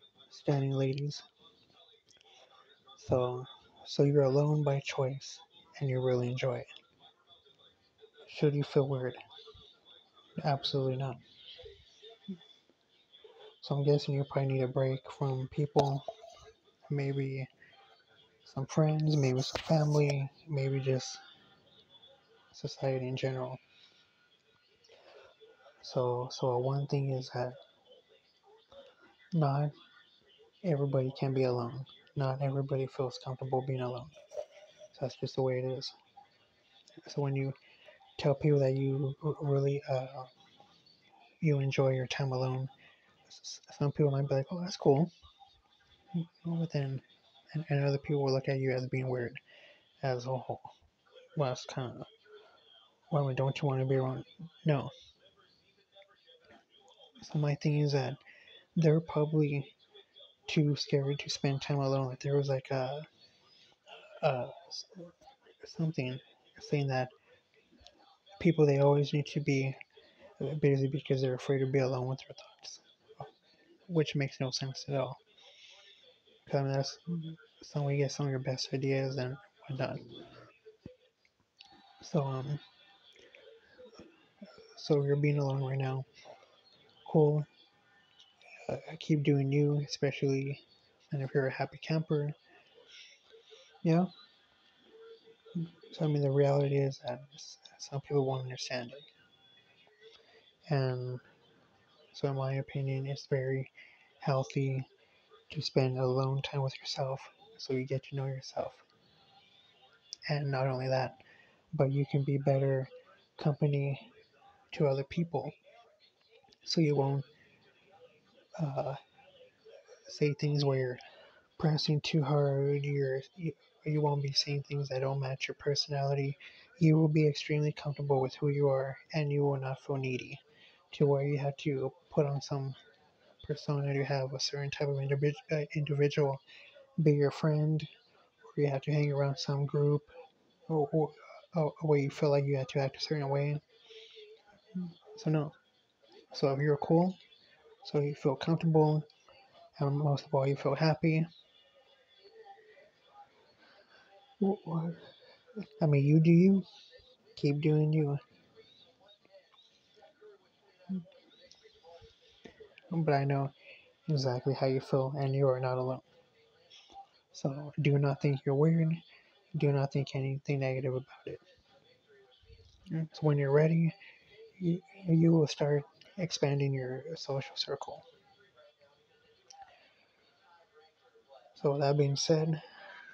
standing ladies. So, so you're alone by choice, and you really enjoy it. Should you feel weird? Absolutely not. So I'm guessing you probably need a break from people, maybe some friends, maybe some family, maybe just society in general. So, so one thing is that not everybody can be alone. Not everybody feels comfortable being alone. So that's just the way it is. So when you tell people that you really uh, you enjoy your time alone, some people might be like, "Oh, that's cool," but then and, and other people will look at you as being weird, as oh, well, it's kind of well, don't you want to be around? No. So my thing is that they're probably too scared to spend time alone. Like there was like a, a something saying that people they always need to be busy because they're afraid to be alone with their thoughts, which makes no sense at all. Because I mean, that's some way you get some of your best ideas and whatnot. So um, so you're being alone right now. Cool. Uh, keep doing you, especially and if you're a happy camper. Yeah. So I mean, the reality is that some people won't understand it, and so in my opinion, it's very healthy to spend alone time with yourself, so you get to know yourself. And not only that, but you can be better company to other people, so you won't uh, say things where you're pressing too hard. You're you, you won't be saying things that don't match your personality. You will be extremely comfortable with who you are, and you will not feel needy to where you have to put on some persona to have a certain type of individ- uh, individual be your friend, or you have to hang around some group, or, or, or where you feel like you have to act a certain way. So no. So if you're cool, so you feel comfortable, and most of all you feel happy. I mean, you do you. Keep doing you. But I know exactly how you feel, and you are not alone. So do not think you're weird. Do not think anything negative about it. Mm. So when you're ready, you, you will start expanding your social circle. So, with that being said,